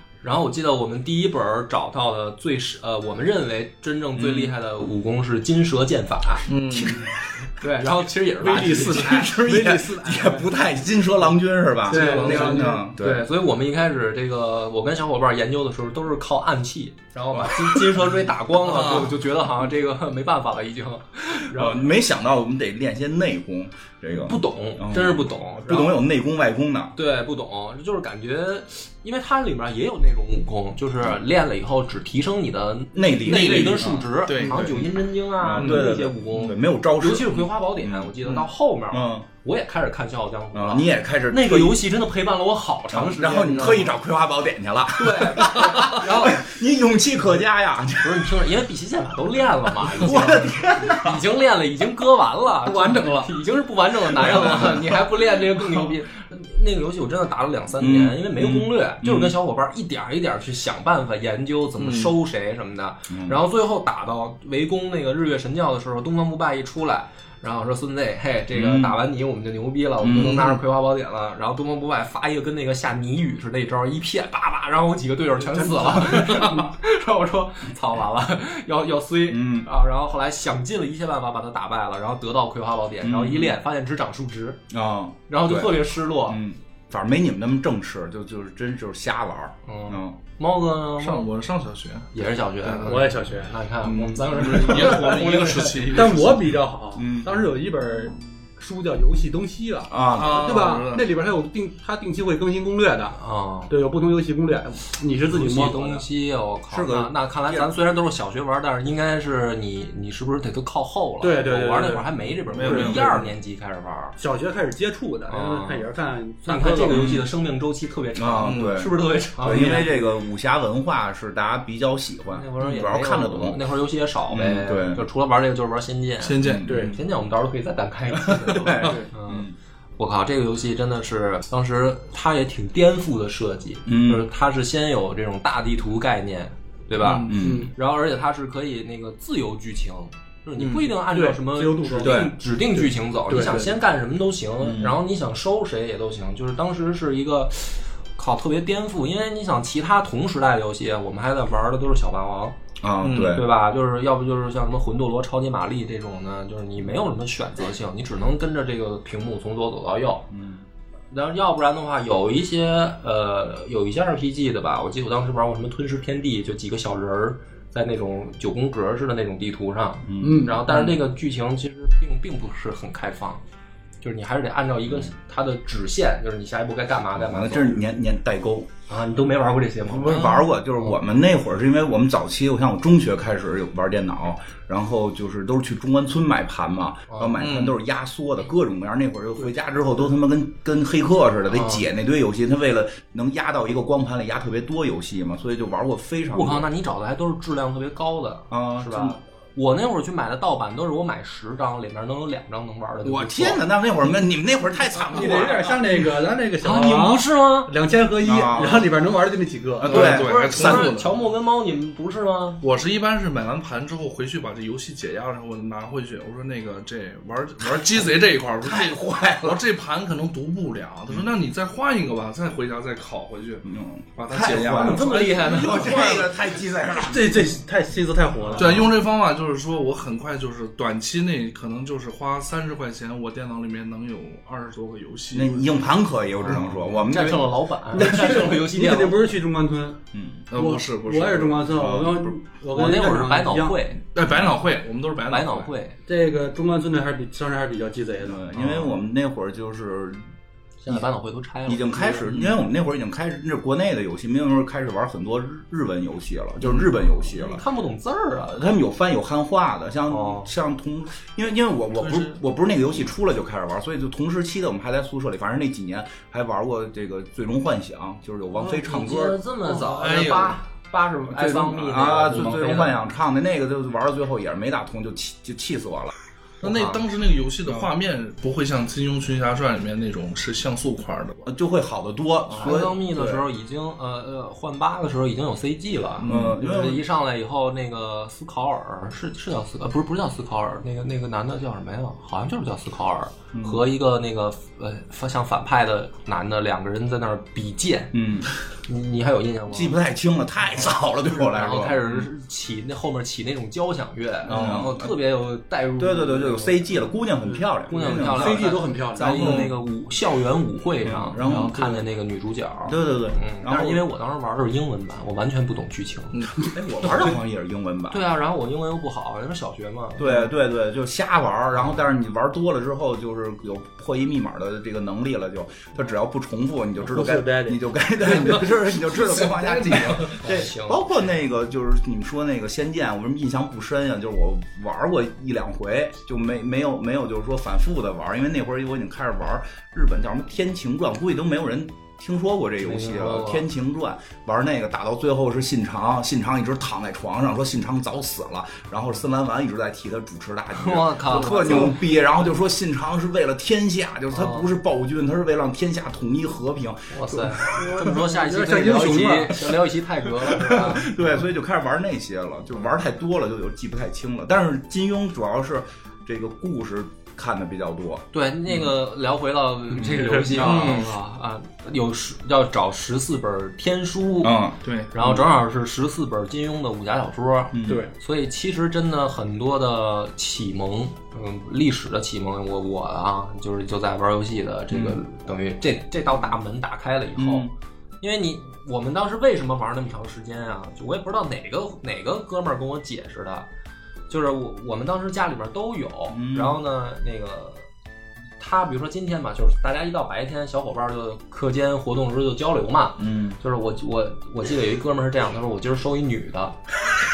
然后我记得我们第一本找到的最是呃，我们认为真正最厉害的武功是金蛇剑法。嗯， 对，然后其实也是威力四其百，实威也力四百， 也不太金蛇郎君是吧？对那个郎君嗯对。对，所以我们一开始这个，我跟小伙伴研究的时候都是靠暗器，然后把金金蛇锥打光了，就就觉得好像这个没办法了已经，然然后后哦没想到我们得练些内功，这个不懂，真是不懂，不懂有内功外功的。对，不懂，就是感觉，因为它里面也有那种武功，就是练了以后只提升你的内力内力力跟数值，对好像九阴真经啊，嗯对对那些武对，功，没有招式尤。其是《葵花宝典》，我记得到后面，嗯我也开始看《笑傲江湖》啊，了。你也开始那个游戏真的陪伴了我好长时间，然后你知道特意吗找《葵花宝典》去了， 对，然后你勇气可嘉呀！不是你听着，因为碧玺剑法都练了 嘛，已经已经练了，已经割完了，不完整了，已经是不完整的男人 了，你还不练这个更牛逼。那个游戏我真的打了两三年，嗯因为没攻略，就是跟小伙伴一点儿一点儿去想办法研究怎么收谁什么的，然后最后打到围攻那个日月神教的时候，东方不败一出来。然后说孙子，嘿，这个嗯打完你我们就牛逼了，我们就能拿着葵花宝典了。然后东方不败发一个跟那个下泥雨似的一招，一片叭叭，然后我几个队友全死了。 然后我说，操，完了，要要衰，嗯啊，然后后来想尽了一切办法把他打败了，然后得到葵花宝典，嗯然后一练发现只长数值， 啊，然后就特别失落。嗯，反正没你们那么正式，就就是真就是瞎玩儿。嗯，嗯，猫哥呢？上我上小学，也是小学，我也小学，那你看嗯我们三个人是 一个 活同一个时期，但我比较好嗯。当时有一本书叫《游戏东西》了，啊，啊，对吧？那里边它有定，它定期会更新攻略的，啊。对，有不同游戏攻略，你是自己摸摸索的东。西，我靠！是个那那看来咱虽然都是小学玩，但是应该是你你是不是得都靠后了？对对对对我玩那会儿还没这本，没有没有一二年级开始玩。小学开始接触的，啊看也是看。那你看这个游戏的生命周期特别啊长，对是不是特别长？啊对因为这个武侠文化是大家比较喜欢，那会儿嗯也主要没有看得懂。那会儿游戏也少呗。嗯对就除了玩这个就是玩仙剑。仙剑，对仙剑我们到时候可以再单开一期。 对，嗯，我靠，这个游戏真的是当时它也挺颠覆的设计，嗯就是它是先有这种大地图概念，对吧？啊嗯，然后而且它是可以那个自由剧情，就是你不一定按照对什么自由度指高对定指定剧情走，对你想对先干什么都行，然后你想收谁也都行，就是当时是一个。靠，特别颠覆，因为你想，其他同时代的游戏，我们还在玩的都是小霸王，啊，嗯对，对吧？就是要不就是像什么魂斗罗、超级玛丽这种呢，就是你没有什么选择性，你只能跟着这个屏幕从左走到右。嗯，然后要不然的话，有一些呃，有一些 RPG 的吧，我记得我当时玩过什么《吞噬天地》，就几个小人儿在那种九宫格似的那种地图上，嗯，然后但是这个剧情其实并并不是很开放。就是你还是得按照一个它的指线，就是你下一步该干嘛干完嘛了，嗯走。这是年年代沟。啊，你都没玩过这些吗？不是玩过，就是我们那会儿是因为我们早期，我像我中学开始有玩电脑，然后就是都是去中关村买盘嘛，然后买盘都是压缩的，各种各样。那会儿就回家之后都他妈跟跟黑客似的，得解那堆游戏。他为了能压到一个光盘里压特别多游戏嘛，所以就玩过非常啊我靠，多那你找的还都是质量特别高的。啊，是真吧的？？我那会儿去买的盗版都是我买十张，里面能有两张能玩的。我天！哪，那那会儿那你们那会儿太惨了，你得有点像那个咱那个小啊，你们不是吗？两千合一，啊然后里边能玩的就那几啊个。对对不是，三不路是的乔木跟猫，你们不是吗？我是一般是买完盘之后回去把这游戏解压，然后我拿回去，我说那个这玩玩鸡贼这一块儿，我说太这 坏我了。说这盘可能读不了，他说那你再换一个吧，再回家再拷回去，嗯，把它解太坏压了。这么厉害呢？哟，这个太鸡贼了。这这太心思太活了。对，用这方法就是说，我很快就是短期内可能就是花三十块钱，我电脑里面能有二十多个游 那戏。硬盘可以，我只能说我们那战胜了老板，战胜了游戏你店肯。定不是去中关村，嗯呃，不是不是，我也是中关村，啊我跟我我跟那会儿是一百脑样。汇，哎，百脑汇，我们都是百百脑脑。汇。这个中关村的还是比商人还是比较鸡贼的。对，因为我们那会儿就是现在百脑汇都拆了，已经开始，嗯因为我们那会儿已经开始，那是国内的游戏，没有那会儿开始玩很多日日文游戏了，就是日本游戏你了。看不懂字儿啊。他们有翻有汉化的，像、哦像同，因为因为我我不同是时我不是那个游戏出了就开始玩，所以就同时期的我们还在宿舍里，反正那几年还玩过这个《最终幻想》，就是有王菲唱你记得歌，这么早，哎呦八八十爱最桑终蜜啊，最最最终幻想唱的那个，就是玩到最后也是没打通，就气就气死我了。那那当时那个游戏的画面不会像《金庸群侠传》里面那种是像素块的吧？呃就会好得多。所寒以灯密的时候已经呃呃换八的时候已经有 CG 了，嗯就因是为一上来以后那个斯考尔是是叫斯呃不是不是叫斯考尔，那个那个男的叫什么呀？好像就是叫斯考尔、嗯和一个那个呃像反派的男的两个人在那儿比剑，嗯，你你还有印象吗？记不太清了，太早了对我来然说。后开始起那后面起那种交响乐，然后特别有代入。对对对，就有 CG 了，姑娘很漂亮，嗯姑娘很漂亮 CG 都很漂亮在一个那个舞校园舞会上，嗯然后看见那个女主角，对对对，嗯，然但后是因为我当时玩的是英文版，我完全不懂剧情。哎，我玩的好像也是英文版。对啊，然后我英文又不好，因为小学嘛。对对对，就瞎玩儿，然后但是你玩多了之后，就是有破译密码的这个能力了，就它只要不重复，你就知道不是该， daddy 你就该，对，你就知道你就知道该往下进 行。对，哦行。包括那个就是你们说那个《仙剑》，我为什么印象不深呀、就是我玩过一两回，就没没有没有就是说反复的玩，因为那会儿我已经开始玩日本叫什么《天晴传》，估计都没有人。听说过这游戏没听了，说《过天晴传》玩那个打到最后是信长，信长一直躺在床上，说信长早死了，然后森兰丸一直在替他主持大局， 我靠特牛逼。然后就说信长是为了天下，就是他哦不是暴君，他是为了让天下统一和平，哇塞，这么说下一期有可点以聊像一英雄期，先聊一期泰格了，是吧？ 对，所以就开始玩那些了，就玩太多了，就有记不太清了。但是金庸主要是这个故事看的比较多，对，那个聊回到这个游戏啊嗯啊，有十要找十四本天书，嗯，对，然后正好是十四本金庸的武侠小说，嗯对，。所以其实真的很多的启蒙，嗯，历史的启蒙，我我啊，就是就在玩游戏的这个、等于这这道大门打开了以后，嗯因为你我们当时为什么玩那么长时间啊？就我也不知道哪个哪个哥们儿跟我解释的，就是我我们当时家里边都有，嗯然后呢那个。他比如说今天吧，就是大家一到白天，小伙伴就课间活动的时候就交流嘛，嗯，就是我我我记得有一哥们儿是这样，他说我今儿收一女的。